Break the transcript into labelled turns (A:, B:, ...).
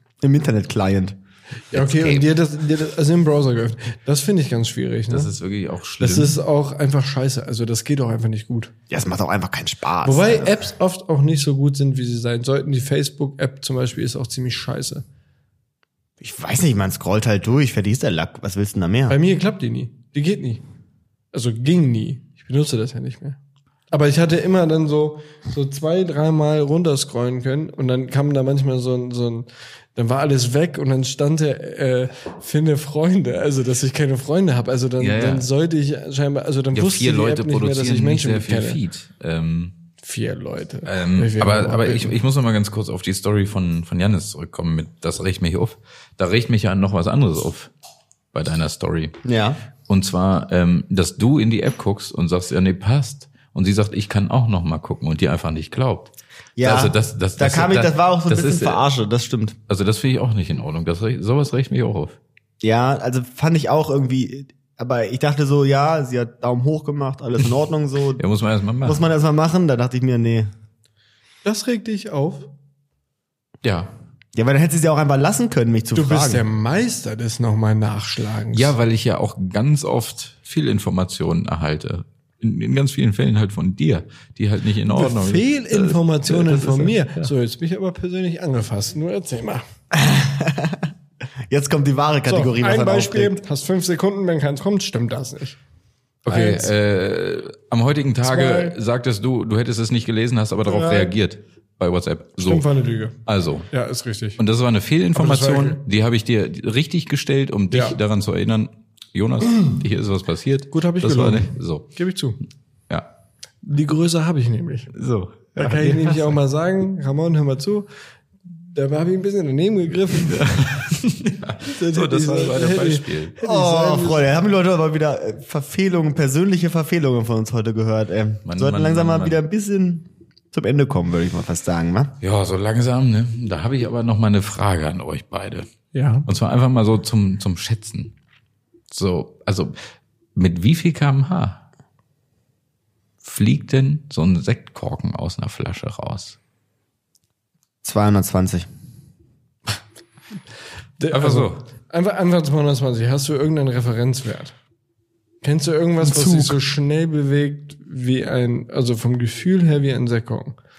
A: Im Internet-Client.
B: Ja, okay, und dir das, dir das also im Browser geöffnet. Das finde ich ganz schwierig. Ne?
C: Das ist wirklich auch schlimm.
B: das ist auch einfach scheiße. Also das geht auch einfach nicht gut.
A: Ja, es macht auch einfach keinen Spaß.
B: Wobei Apps oft auch nicht so gut sind, wie sie sein sollten. Die Facebook-App zum Beispiel ist auch ziemlich scheiße.
A: ich weiß nicht, man scrollt halt durch, verdienst der Lack. Was willst du denn da mehr?
B: Bei mir klappt die nie. Die geht nie. Also ging nie. Ich benutze das ja nicht mehr. Aber ich hatte immer dann so, so zwei, dreimal runterscrollen können und dann kam da manchmal so ein, so ein, dann war alles weg und dann stand der, äh, finde Freunde, also dass ich keine Freunde habe. Also dann,
C: Ja, ja.
B: dann sollte ich scheinbar, also dann
C: ja,
B: wusste
C: vier
B: die
C: Leute
B: App nicht mehr, dass ich
C: produzieren nicht
B: Menschen
C: sehr viel
B: kenne.
C: Feed. Ähm,
B: Vier Leute.
C: ähm,
B: Wir werden
C: aber aber
B: auch
C: ich,
B: bitten.
C: ich muss noch mal ganz kurz auf die Story von, von Janis zurückkommen. Mit, das regt mich auf. Da regt mich ja noch was anderes auf bei deiner Story.
A: Ja.
C: Und zwar, ähm, dass du in die App guckst und sagst, ja, nee, passt. Und sie sagt, ich kann auch noch mal gucken und dir einfach nicht glaubt.
A: Ja,
C: also das, das,
A: da
C: das,
A: kam ich, das war auch so ein bisschen
C: ist, äh,
A: verarsche, das stimmt.
C: Also das finde ich auch nicht in Ordnung. Das, regt- sowas regt mich auch auf.
A: Ja, also fand ich auch irgendwie, aber ich dachte so, ja, sie hat Daumen hoch gemacht, alles in Ordnung so.
C: Ja, muss man erstmal machen.
A: Muss man erstmal machen, da dachte ich mir, nee.
B: das regt dich auf.
C: ja.
A: Ja, weil dann hätte sie es ja auch einfach lassen können, mich zu
B: Du
A: fragen.
B: bist der Meister des nochmal Nachschlagens.
C: ja, weil ich ja auch ganz oft Fehlinformationen erhalte. In, in ganz vielen Fällen halt von dir, die halt nicht in Ordnung sind.
B: Fehlinformationen
C: Das- das ist
B: von mir.
C: halt- ja.
B: So, jetzt bin ich aber persönlich angefasst. Nur erzähl mal.
A: Jetzt kommt die wahre
B: So,
A: Kategorie, was
B: ein
A: einen
B: Beispiel.
A: aufregt.
B: Hast fünf Sekunden, wenn keins kommt, stimmt das nicht.
C: Okay,
B: Eins.
C: äh, am heutigen Tage
B: Zwei.
C: sagtest du, du hättest es nicht gelesen, hast aber darauf
B: Drei.
C: reagiert bei WhatsApp. So.
B: Stimmt, war eine Lüge.
C: Also,
B: Ja, ist richtig.
C: Und das war eine Fehlinformation,
B: Aber das war
C: die habe ich dir richtig gestellt, um dich
B: Ja.
C: daran zu erinnern, Jonas, hier ist was passiert.
B: Gut, habe ich
C: das war
B: gelogen.
C: nicht- So,
B: Gebe ich zu.
C: ja.
B: Die Größe habe ich nämlich.
C: So.
B: Da kann ich nämlich auch mal sagen, Ramon, hör mal zu. Da habe ich ein bisschen daneben gegriffen.
C: So, das war so ein
B: Hätte ich-
C: Beispiel.
A: Oh, Freunde, haben die Leute aber wieder äh, Verfehlungen, persönliche Verfehlungen von uns heute gehört. Ey.
C: Mann,
A: Sollten
C: Mann, Mann,
A: langsam mal
C: Mann.
A: wieder ein bisschen zum Ende kommen, würde ich mal fast sagen. Ne?
C: Ja, so langsam, ne? Da habe ich aber noch mal eine Frage an euch beide.
B: Ja.
C: Und zwar einfach mal so zum, zum Schätzen. So, also, mit wie viel kmh fliegt denn so ein Sektkorken aus einer Flasche raus?
A: 220.
B: Der- also
C: Einfach so.
B: Einfach, einfach 220. Hast du irgendeinen Referenzwert? Kennst du irgendwas, was sich so schnell bewegt wie ein, also vom Gefühl her wie ein Sektkorken?